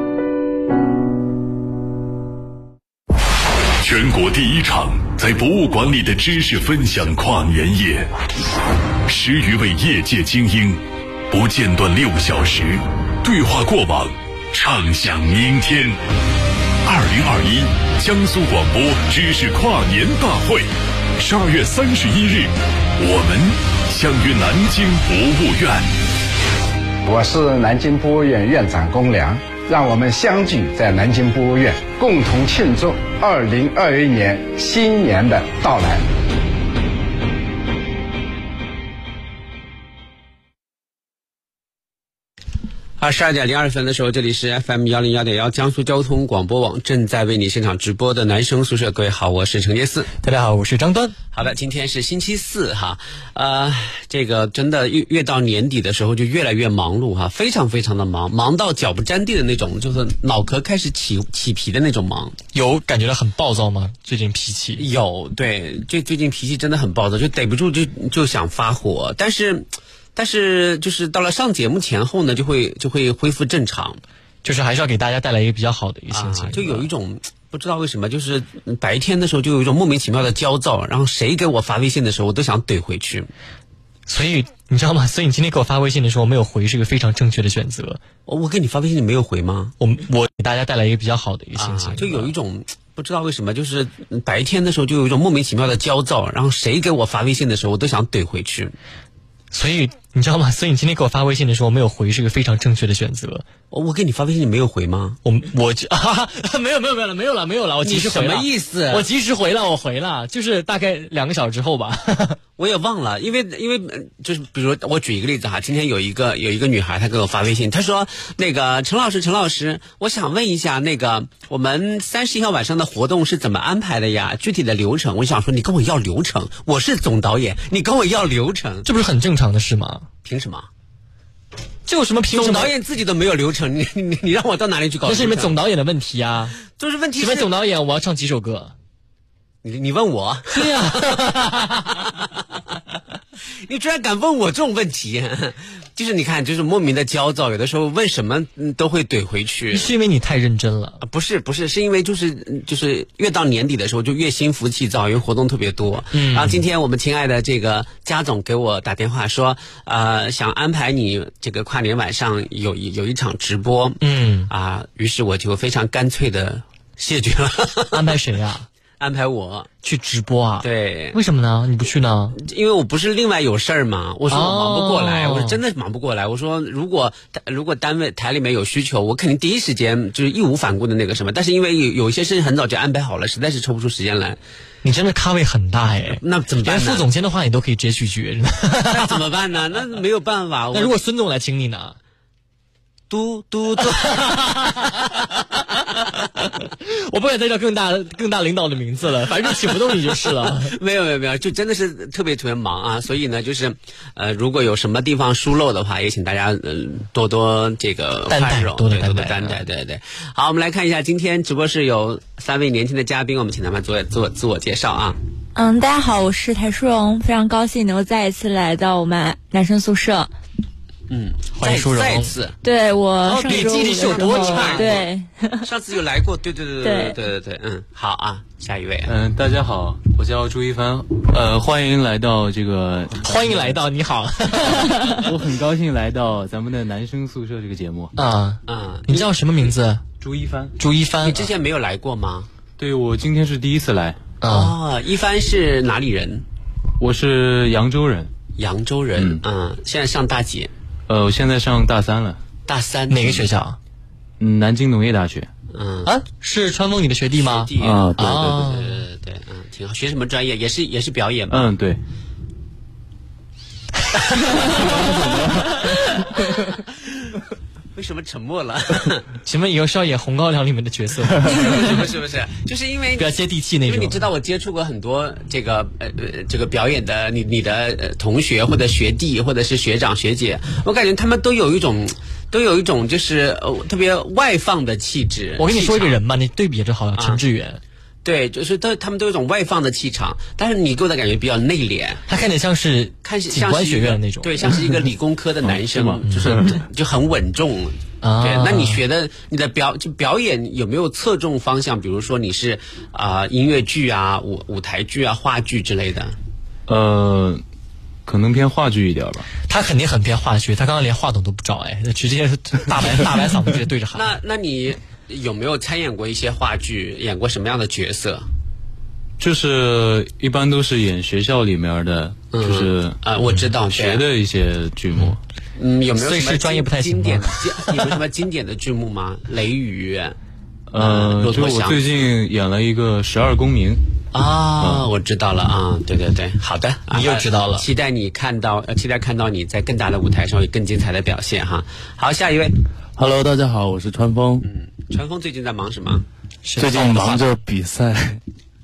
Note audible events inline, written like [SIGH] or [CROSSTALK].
全国第一场在博物馆里的知识分享跨年夜，十余位业界精英，不间断六小时，对话过往，畅想明天。二零二一江苏广播知识跨年大会，十二月三十一日，我们相约南京博物院。我是南京博物院院长龚良。让我们相聚在南京博物院，共同庆祝二零二一年新年的到来。二十二点零二分的时候，这里是 FM 幺零幺点幺江苏交通广播网正在为你现场直播的男生宿舍。各位好，我是程杰四。大家好，我是张端。好的，今天是星期四哈，呃，这个真的越越到年底的时候就越来越忙碌哈，非常非常的忙，忙到脚不沾地的那种，就是脑壳开始起起皮的那种忙。有感觉到很暴躁吗？最近脾气有，对，最最近脾气真的很暴躁，就逮不住就就想发火，但是。但是，就是到了上节目前后呢，就会就会恢复正常，就是还是要给大家带来一个比较好的一个心情。就有一种不知道为什么，就是白天的时候就有一种莫名其妙的焦躁，然后谁给我发微信的时候，我都想怼回去。所以你知道吗？所以你今天给我发微信的时候没有回，是一个非常正确的选择。我我给你发微信，你没有回吗？我我给大家带来一个比较好的一个心情，就有一种不知道为什么，就是白天的时候就有一种莫名其妙的焦躁，然后谁给我发微信的时候，我都想怼回去。所以你知道吗？[LAUGHS] 所以你今天给我发微信的时候没有回，是一个非常正确的选择。我我给你发微信，你没有回吗？我我啊，[LAUGHS] 没有没有没有了，没有了没有了，我及时回了。什么意思？我及时回了，我回了，就是大概两个小时之后吧。[LAUGHS] 我也忘了，因为因为就是比如我举一个例子哈，今天有一个有一个女孩她给我发微信，她说那个陈老师陈老师，我想问一下那个我们三十一号晚上的活动是怎么安排的呀？具体的流程，我想说你跟我要流程，我是总导演，你跟我要流程，这不是很正常的事吗？凭什么？这有什么凭什么？总导演自己都没有流程，[LAUGHS] 你你你让我到哪里去搞？这是你们总导演的问题啊！就是问题。你们总导演，我要唱几首歌？你你问我？对呀。[LAUGHS] [LAUGHS] 你居然敢问我这种问题，就是你看，就是莫名的焦躁，有的时候问什么都会怼回去。是因为你太认真了？不是不是，是因为就是就是越到年底的时候就越心浮气躁，因为活动特别多。嗯。然后今天我们亲爱的这个加总给我打电话说，呃，想安排你这个跨年晚上有有一场直播。嗯。啊，于是我就非常干脆的谢绝了。安排谁呀？安排我去直播啊？对，为什么呢？你不去呢？因为我不是另外有事儿嘛。我说我忙不过来，我说真的忙不过来。我说如果如果单位台里面有需求，我肯定第一时间就是义无反顾的那个什么。但是因为有有一些事情很早就安排好了，实在是抽不出时间来。你真的咖位很大哎，那怎么办？连副总监的话你都可以直接拒绝，[LAUGHS] 那怎么办呢？那没有办法。那如果孙总来请你呢？嘟嘟嘟。[LAUGHS] [LAUGHS] 我不敢再叫更大更大领导的名字了，反正请不动你就是了。[LAUGHS] 没有没有没有，就真的是特别特别忙啊！所以呢，就是呃，如果有什么地方疏漏的话，也请大家嗯多多这个宽容，多多担待。对对。好，我们来看一下今天直播室有三位年轻的嘉宾，我们请他们做做自我介绍啊。嗯，大家好，我是谭淑荣，非常高兴能够再一次来到我们男生宿舍。嗯，欢迎舒荣。再次，对我你记忆力有多差？对，[LAUGHS] 上次有来过，对对对对对对对，嗯，好啊，下一位，嗯，大家好，我叫朱一帆，呃，欢迎来到这个，[LAUGHS] 欢迎来到，你好，[LAUGHS] 我很高兴来到咱们的男生宿舍这个节目啊啊，你叫什么名字？朱一帆，朱一帆，你之前没有来过吗？对，我今天是第一次来。啊，一帆是哪里人？我是扬州人。扬州人，嗯，现在上大几？呃，我现在上大三了。大三哪个学校？嗯，南京农业大学。嗯啊，是川风你的学弟吗？学弟啊，对对对对对对，嗯，挺好。学什么专业？也是也是表演吗？嗯，对。[LAUGHS] 为什么沉默了？[LAUGHS] 请问以后是要演《红高粱》里面的角色？[LAUGHS] 不是不是，就是因为比较接地气那种。因为你知道，我接触过很多这个呃呃这个表演的你你的同学或者学弟或者是学长学姐，我感觉他们都有一种都有一种就是呃特别外放的气质。我跟你说一个人吧，你对比着好像陈志远，对，就是都他们都有一种外放的气场，但是你给我的感觉比较内敛，他看起来像是看景观像是一个学院的那种。对，像是一个理工科的男生，[LAUGHS] 就是 [LAUGHS] 就很稳重。啊对，那你学的你的表就表演有没有侧重方向？比如说你是啊、音乐剧啊、舞舞台剧啊、话剧之类的。呃，可能偏话剧一点吧。他肯定很偏话剧，他刚刚连话筒都不找，哎，直接是大白大白嗓子直接对着喊。那那你有没有参演过一些话剧？演过什么样的角色？就是一般都是演学校里面的，就是啊、我知道学的一些剧目。嗯，有没有什么是专业不太经典的有没 [LAUGHS] 有什么经典的剧目吗？雷雨呃，我最近演了一个《十二公民》，啊，我知道了啊，对对对，好的，啊你又知道了期待你看到，呃，期待看到你在更大的舞台上有更精彩的表现哈。好，下一位，Hello，大家好，我是川风。传峰最近在忙什么？最近忙着比赛，